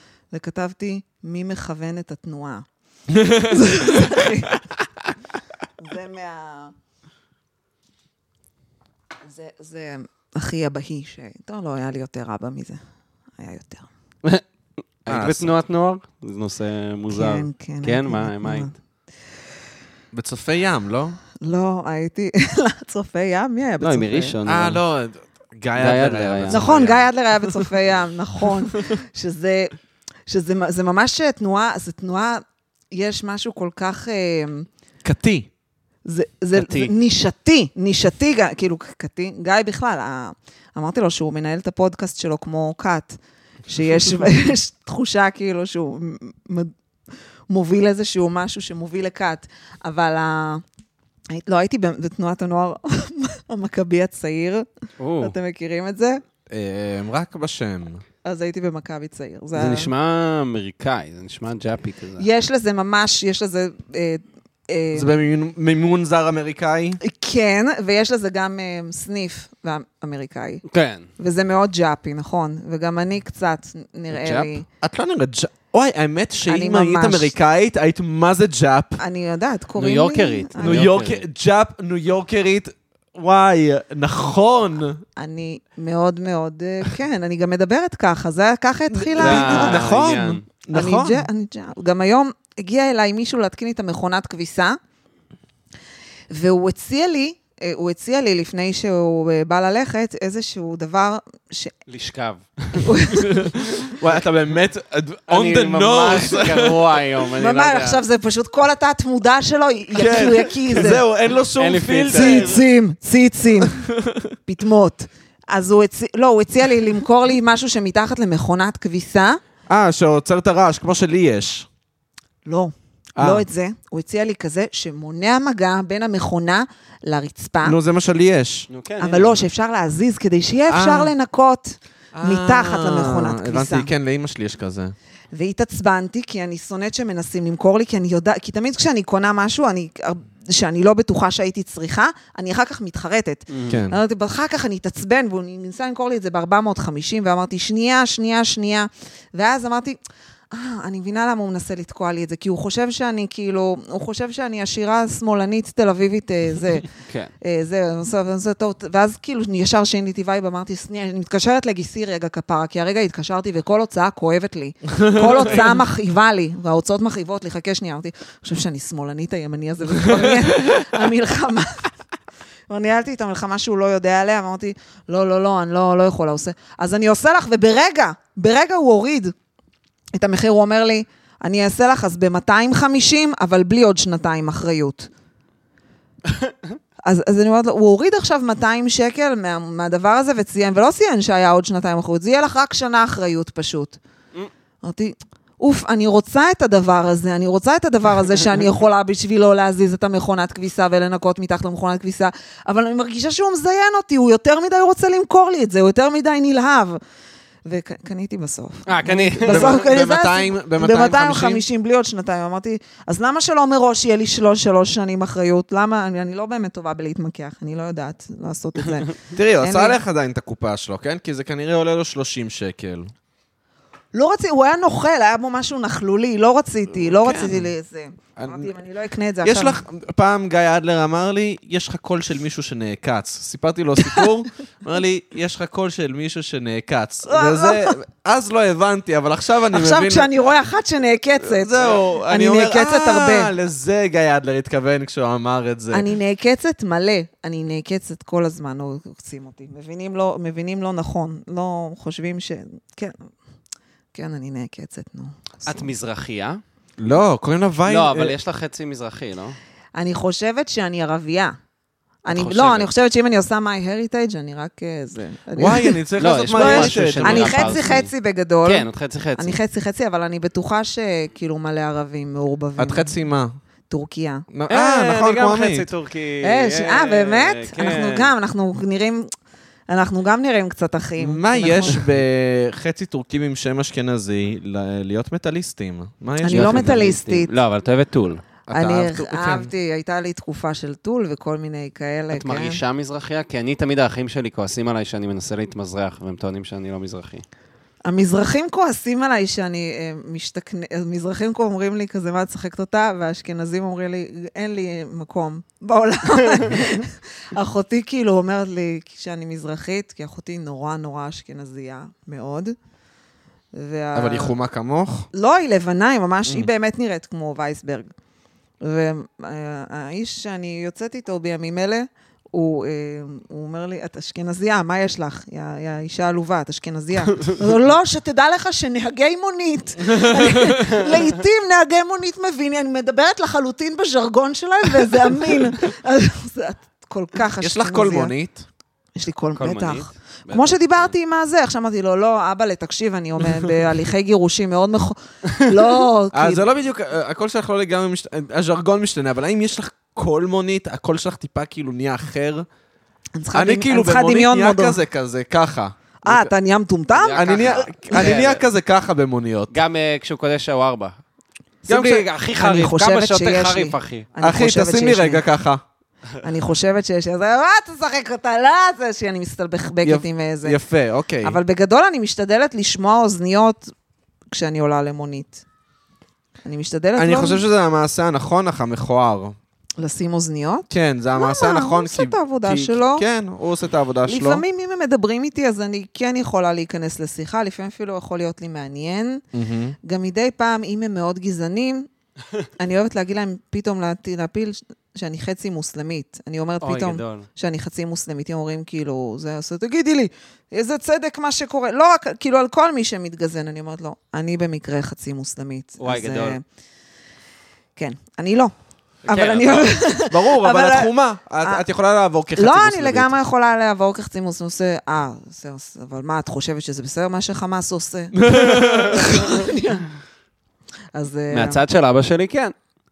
וכתבתי, מי מכוון את התנועה. זה מה... זה, זה הכי אבהי ש... טוב, לא היה לי יותר אבא מזה. היה יותר. היית אה, בתנועת נוער? זה נושא מוזר. כן, כן. כן, הייתי מה, בתנועה. מה היית? בצופי ים, לא? לא, הייתי... צופי ים? מי היה לא, בצופי היא ים? מראשון. אה, אבל- לא, גיא אדלר אדלר אה, היה. היה. בצופי נכון, ים. גיא אדלר היה בצופי ים, נכון. שזה, שזה מ- זה ממש אה, תנועה, זה תנועה, יש משהו כל כך... אה, קטי. זה, זה, זה קטי. נישתי, נישתי, ג- כאילו, קטי, גיא בכלל, ה- אמרתי לו שהוא מנהל את הפודקאסט שלו כמו כת, שיש יש תחושה כאילו שהוא מ- מוביל איזשהו משהו שמוביל לכת, אבל ה... לא, הייתי בתנועת הנוער המכבי הצעיר, או, אתם מכירים את זה? אה, רק בשם. אז הייתי במכבי צעיר. זה ה- נשמע אמריקאי, זה נשמע ג'אפי כזה. יש לזה ממש, יש לזה... אה, אה, זה במימון זר אמריקאי? כן, ויש לזה גם אה, סניף אמריקאי. כן. וזה מאוד ג'אפי, נכון? וגם אני קצת, נראה ג'אפ? לי... את לא נראית ג'... וואי, האמת שאם אני היית ממש- אמריקאית, היית מה זה ג'אפ. אני יודעת, קוראים ניו לי... יורקרית. אני- ניו יורק... אוקיי. ג'אפ, ניו יורקרית. וואי, נכון. אני מאוד מאוד... אה, כן, אני גם מדברת ככה, זה ככה התחילה. זה ה- ה- נכון, העניין. אני נכון. ג'ה- אני ג'ה- גם היום הגיע אליי מישהו להתקין לי את המכונת כביסה, והוא הציע לי, אה, הוא הציע לי לפני שהוא אה, בא ללכת, איזשהו דבר ש... לשכב. וואי, אתה באמת on אני the ממש nose. גרוע היום, אני לא ממש, יודע. עכשיו זה פשוט כל התת-מודע שלו, י- יקי, כן. הוא יקי, זה זהו, אין לו שום אין לי פילטר. פילטר. ציצים, ציצים, פטמות. אז הוא הציע, לא, הוא הציע לי למכור לי משהו שמתחת למכונת כביסה. אה, שעוצר את הרעש, כמו שלי יש. לא, אה. לא את זה, הוא הציע לי כזה שמונע מגע בין המכונה לרצפה, נו, זה מה שלי יש. נו, כן. הנה. אבל לא, שאפשר להזיז כדי שיהיה אה. אפשר לנקות מתחת אה, למכונת כביסה. הבנתי, כן, לאימא שלי יש כזה. אה. והתעצבנתי, כי אני שונאת שמנסים למכור לי, כי אני יודעת, כי תמיד כשאני קונה משהו, אני... שאני לא בטוחה שהייתי צריכה, אני אחר כך מתחרטת. כן. אמרתי, אחר כך אני אתעצבן, והוא ניסה למכור לי את זה ב-450, ואמרתי, שנייה, שנייה, שנייה. ואז אמרתי, אה, אני מבינה למה הוא מנסה לתקוע לי את זה, כי הוא חושב שאני כאילו, הוא חושב שאני עשירה שמאלנית תל אביבית, אה, זה. כן. אה, זה, אני עושה- אני עושה טוב, ואז כאילו ישר שיניתי וייב, אמרתי, "שנייה, אני מתקשרת לגיסי רגע כפרה, כי הרגע התקשרתי וכל הוצאה כואבת לי. כל הוצאה מכאיבה לי, וההוצאות מכאיבות לי, חכה שנייה, אמרתי, אני חושב שאני שמאלנית הימני הזה, וזה כבר נהיה המלחמה. כבר ניהלתי את המלחמה שהוא לא יודע עליה, אמרתי, לא, לא, לא, אני לא, לא יכולה, עושה. אז אני עושה לך, וברגע, ברגע הוא הוריד את המחיר, הוא אומר לי, אני אעשה לך אז ב-250, אבל בלי עוד שנתיים אחריות. אז, אז אני אומרת לו, הוא הוריד עכשיו 200 שקל מה, מהדבר הזה וציין, ולא ציין שהיה עוד שנתיים אחריות, זה יהיה לך רק שנה אחריות פשוט. אמרתי, אוף, אני רוצה את הדבר הזה, אני רוצה את הדבר הזה שאני יכולה בשבילו להזיז את המכונת כביסה ולנקות מתחת למכונת כביסה, אבל אני מרגישה שהוא מזיין אותי, הוא יותר מדי רוצה למכור לי את זה, הוא יותר מדי נלהב. וקניתי בסוף. אה, קני. בסוף ב- קניתי ב-מאתיים- ב-מאתיים ב-250, בלי עוד שנתיים. אמרתי, אז למה שלא מראש יהיה לי שלוש, שלוש שנים אחריות? למה? אני, אני לא באמת טובה בלהתמקח, אני לא יודעת לעשות את זה. תראי, הוא אין עשה לי- לך עדיין את הקופה שלו, כן? כי זה כנראה עולה לו 30 שקל. לא רציתי, הוא היה נוכל, היה בו משהו נכלולי, לא רציתי, לא רציתי לזה. אמרתי, אם אני לא אקנה את זה כן. יש עכשיו... לך, פעם גיא אדלר אמר לי, יש לך קול של מישהו שנעקץ. סיפרתי לו סיפור, אמר לי, יש לך קול של מישהו שנעקץ. וזה, אז לא הבנתי, אבל עכשיו אני מבין... עכשיו כשאני רואה אחת שנעקצת, זהו, אני אני אומר, נעקצת הרבה." אה, לזה גיא אדלר התכוון כשהוא אמר את זה. אני נעקצת מלא, אני נעקצת כל הזמן, לא עוקצים אותי. מבינים לא, מבינים לא נכון, לא חושבים ש... כן, כן, אני נעקצת, נו. את מזרחייה? לא, קוראים לה ויין. אה, לא, אבל יש לך חצי מזרחי, לא? אני חושבת שאני ערבייה. אני, חושבת. לא, אני חושבת שאם אני עושה My Heritage, אני רק אה, זה. אני- וואי, אני צריך לא, לעשות יש מה פה יש משהו לא לי. של אני נראה חצי פרסי. חצי בגדול. כן, את חצי חצי. אני חצי חצי, אבל אני בטוחה שכאילו מלא ערבים מעורבבים. את חצי מה? טורקיה. אה, נכון, כמו אני גם חצי עמית. טורקי. אה, ש- אה, באמת? כן. אנחנו גם, אנחנו נראים... אנחנו גם נראים קצת אחים. מה אנחנו- יש בחצי טורקים עם שם אשכנזי ל- להיות מטאליסטים? מה יש אני לא לכם? מטאליסטית. לא, אבל את אוהבת טול. אתה אני אהבת- כן. אהבתי, הייתה לי תקופה של טול וכל מיני כאלה. את כן. מרגישה מזרחייה? כי אני, תמיד האחים שלי כועסים עליי שאני מנסה להתמזרח, והם טוענים שאני לא מזרחי. המזרחים כועסים עליי שאני אה, משתכנ... המזרחים כה אומרים לי כזה, מה את שחקת אותה? והאשכנזים אומרים לי, אין לי אה, מקום בעולם. אחותי כאילו אומרת לי שאני מזרחית, כי אחותי נורא נורא אשכנזייה מאוד. וה... אבל היא חומה כמוך? Mm. לא, היא לבנה, היא ממש, היא באמת נראית כמו וייסברג. והאיש שאני יוצאת איתו בימים אלה, הוא, אה, הוא אומר לי, את אשכנזייה, מה יש לך? יא יא אישה עלובה, את אשכנזייה. הוא אומר, לא, שתדע לך שנהגי מונית, לעתים נהגי מונית מבין, אני מדברת לחלוטין בז'רגון שלהם, וזה אמין. אז את כל כך אשכנזייה. יש לך קול מונית? יש לי קול, כל מונית. בטח. כמו שדיברתי עם הזה, עכשיו אמרתי לו, לא, אבאלה, תקשיב, אני עומד בהליכי גירושים מאוד מכו... לא, אה, כאילו... זה לא בדיוק, אה, הקול שלך לא לגמרי, משת- אה, הז'רגון משתנה, אבל האם יש לך קול מונית, הקול שלך טיפה כאילו נהיה אחר? אני צריכה אני דמ- כאילו צריכה במונית דמיון נהיה מודו. כזה, כזה, ככה. אה, אתה נהיה מטומטם? נהיה אני נהיה- ככה. אני נהיה כן. כזה ככה במוניות. גם אה, כשהוא קודש שווארבה. גם שים לי כש- הכי אני חריף, חושבת כמה שיותר שיש לי. חריף, אחי. אני אחי, חושבת תשים לי שיש רגע ככה. אני חושבת שיש לי... אז מה, תשחק אותה, לא, זה שאני מסתלבחבקת יפ- עם איזה... יפה, אוקיי. אבל בגדול אני משתדלת לשמוע אוזניות כשאני עולה למונית. אני משתדלת אני לא חושב שזה המעשה הנכון אך המכוער. לשים אוזניות. כן, זה המעשה לא, הוא הנכון. עושה כי- את העבודה כי- שלו. כן, הוא עושה את העבודה שלו. לפעמים אם הם מדברים איתי, אז אני כן יכולה להיכנס לשיחה, לפעמים אפילו יכול להיות לי מעניין. מהמם. גם מדי פעם, אם הם מאוד גזענים, אני אוהבת להגיד להם פתאום להט- להפיל ש- שאני חצי מוסלמית. אני אומרת אוי, פתאום גדול. שאני חצי מוסלמית, הם אומרים כאילו, זה עושה, תגידי לי, איזה צדק מה שקורה. לא רק, כאילו, על כל מי שמתגזן, אני אומרת לו, אני במקרה חצי מוסלמית. וואי, אז, גדול. אה, כן, אני לא. אבל כן, אני... אתה- ברור, אבל אבל- את חומה. את- את יכולה לעבור כחצי לא, מוסלמית. אני לגמרי יכולה לעבור כחצי מוסלמית. עושה, אה, זה עושה- אבל מה, את חושבת שזה בסדר מה שחמאס עושה? אז... אה, מהצד של אבא שלי, כן.